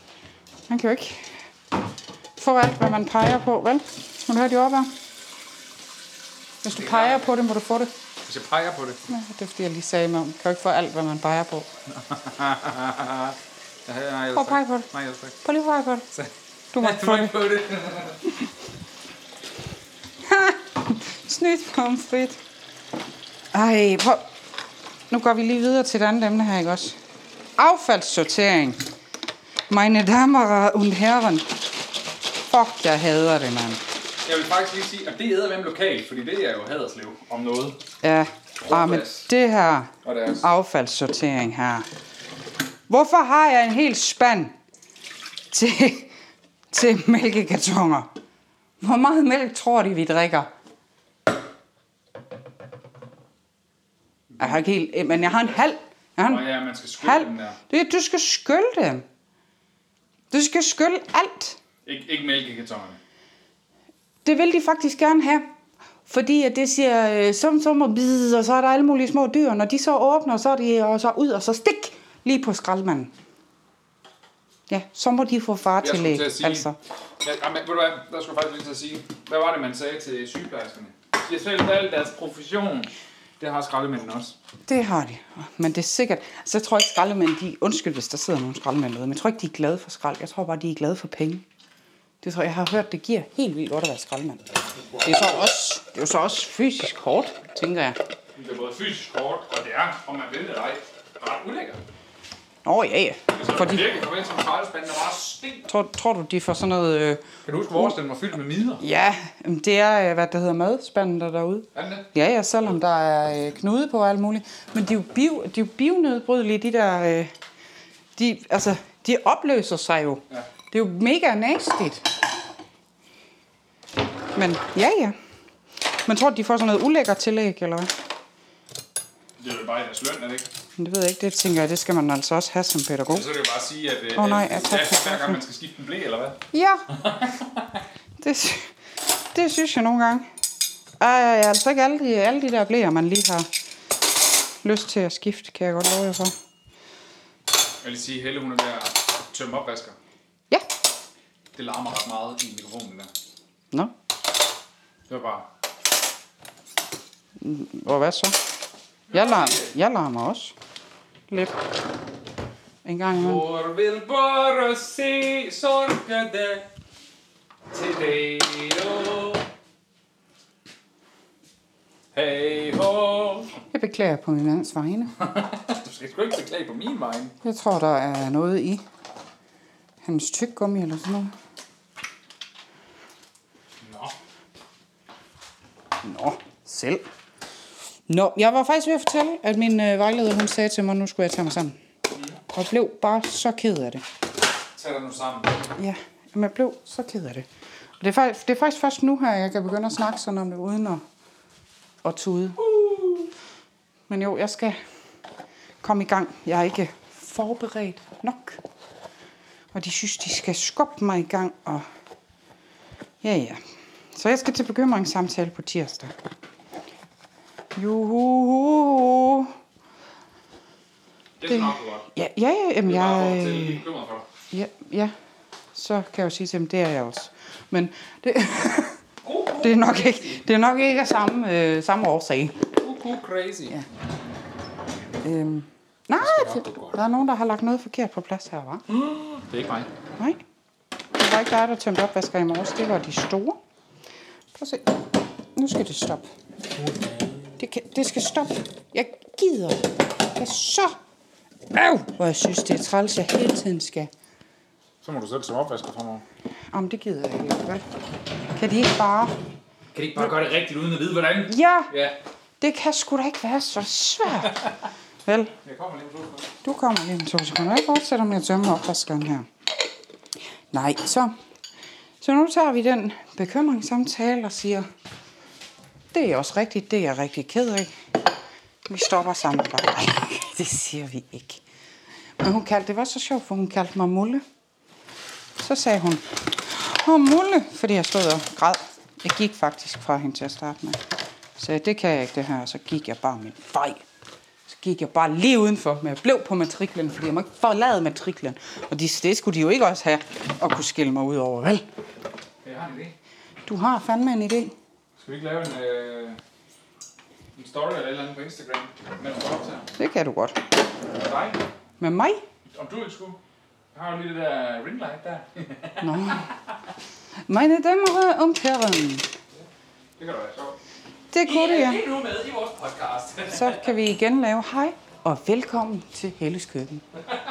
Man kan jo ikke få alt, hvad man peger på, vel? Må du høre de opad? Hvis du peger på det, må du få det. Hvis jeg peger på det. Nå, det er fordi, jeg lige sagde mig om. Man kan jo ikke få alt, hvad man peger på. Ja, nej, jeg Prøv at pege på det. Nej, jeg skal ikke. Prøv lige at pege på det. Du må ikke få det. på det. Snydt pomfrit. Ej, prøv. Nu går vi lige videre til et andet emne her, ikke også? Affaldssortering. Meine damer und herren. Fuck, jeg hader det, mand. Jeg vil faktisk lige sige, at det æder hvem lokalt, fordi det er jo Haderslev om noget. Ja, ah, men det her Og deres- Ah. affaldssortering her. Hvorfor har jeg en hel spand til, til mælkekartoner? Hvor meget mælk tror de, vi drikker? Jeg har ikke helt, men jeg har en halv. Jeg har en Nå ja, man skal skylle halv. dem der. Det, du skal skylle dem. Du skal skylle alt. Ikke, ikke mælkekartonerne. Det vil de faktisk gerne have. Fordi at det siger, øh, som som og bid, og så er der alle mulige små dyr. Når de så åbner, så er de og så ud, og så stik lige på skraldmanden. Ja, så må de få Jeg skulle fartillæg, til at sige... altså. Ja, jamen, ved du hvad, der skulle jeg faktisk lige til at sige... Hvad var det, man sagde til sygeplejerskerne? De har selv valgt deres profession. Det har skraldemændene også. Det har de. Men det er sikkert... Altså, jeg tror ikke, skraldemænd, de... Undskyld, hvis der sidder nogle skraldemænd derude, men jeg tror ikke, de er glade for skrald. Jeg tror bare, de er glade for penge. Det tror jeg, jeg har hørt, det giver helt vildt godt at være skraldemand. Det er, så også, det er jo så også fysisk hårdt, tænker jeg. Det er både fysisk hårdt, og det er, om man vil det eller ej, ret ulækkert. Nå ja, ja. Altså, Fordi, Fordi... virkelig komme ind til en skraldespand, der bare stinker. tror, tror du, de får sådan noget... Øh, Kan du huske, vores den var fyldt med midler? Ja, øhm, det er, øh, hvad det hedder, madspanden der er derude. Er den det? Ja, ja, selvom der er øh, knude på og alt muligt. Men de er jo, bio, de er jo bionedbrydelige, de der... Øh, de, altså, de opløser sig jo. Ja. Det er jo mega nastigt. Men ja, ja. Men tror du, de får sådan noget ulækker tillæg, eller hvad? Det er jo bare i deres løn, er det ikke? Men det ved jeg ikke, det tænker jeg, det skal man altså også have som pædagog. Så skal jeg bare sige, at øh, Åh, nej, at- jeg tager ja, på- hver gang man skal skifte en blæ, eller hvad? Ja. Det, sy- det synes jeg nogle gange. Ej, altså ikke alle de, alle de der blæer, man lige har lyst til at skifte, kan jeg godt love jer for. Jeg vil lige sige, Helle, hun er ved at tømme opvasker. Ja. Det larmer ret meget i mikrofonen, det der. Nå, Det var bare... og hvad så? Jeg larmer, jeg larmer også. Lidt. En gang imellem. Hvor vil bare se sorgede til dig, jo. Hey ho. Jeg beklager på min mands vegne. Du skal sgu ikke beklage på min vej. Jeg tror, der er noget i hans tyggegummi eller sådan noget. Nå. Nå, selv. Nå, jeg var faktisk ved at fortælle, at min øh, vejleder, hun sagde til mig, at nu skulle jeg tage mig sammen. Og blev bare så ked af det. Tag dig nu sammen. Ja, men jeg blev så ked af det. Og det er, faktisk, det er faktisk først nu her, jeg kan begynde at snakke sådan om det, uden at, at tude. Men jo, jeg skal komme i gang. Jeg er ikke forberedt nok. Og de synes, de skal skubbe mig i gang. Og ja, ja. Så jeg skal til bekymringssamtale på tirsdag. Juhu. Det er sådan nok godt. Ja, ja, ja. Jamen, Jeg er jeg... øh, til at blive bekymret for dig. Ja, ja. Så kan jeg jo sige til dem, det er jeg også. Men det, det, er, nok ikke, det er nok ikke af samme, øh, samme årsag. cuckoo crazy. Ja. Øhm. Nej, det, der er nogen, der har lagt noget forkert på plads her, var. Det er ikke mig. Nej. Det var ikke dig, der tømte opvasker i morges. Det var de store. Prøv at se. Nu skal det stoppe. Det, kan, det skal stoppe. Jeg gider. Jeg er så... Øv, hvor jeg synes, det er træls, jeg hele tiden skal... Så må du selv som opvasker fremover. Om det gider jeg ikke, vel? Kan de ikke bare... Kan de ikke bare gøre det rigtigt, uden at vide, hvordan? Ja, Ja. det kan sgu da ikke være så svært. Vel, Jeg kommer lige på Du kommer lige om to sekunder. Jeg fortsætter med at tømme opvaskeren her. Nej, så... Så nu tager vi den bekymringssamtale og siger, det er også rigtigt, det er jeg rigtig ked af. Vi stopper sammen. Nej, det siger vi ikke. Men hun kaldte, det var så sjovt, for hun kaldte mig Mulle. Så sagde hun, åh Mulle, fordi jeg stod og græd. Jeg gik faktisk fra hende til at starte med. Så sagde, det kan jeg ikke det her, og så gik jeg bare min vej. Så gik jeg bare lige udenfor, men jeg blev på matriklen, fordi jeg må ikke forlade matriklen. Og de, det skulle de jo ikke også have at kunne skille mig ud over, vel? Jeg har en idé. Du har fandme en idé. Skal vi ikke lave en, øh, en story eller et eller andet på Instagram, mens du optager? Det kan du godt. Med dig? Med mig? Om du ikke skulle? Jeg har jo lige det der ring light der. Nå. Meine Damen und Herren. Det kan da være sjovt. Det kunne det, ja. nu med i vores podcast. Så kan vi igen lave hej og velkommen til Helles Køkken.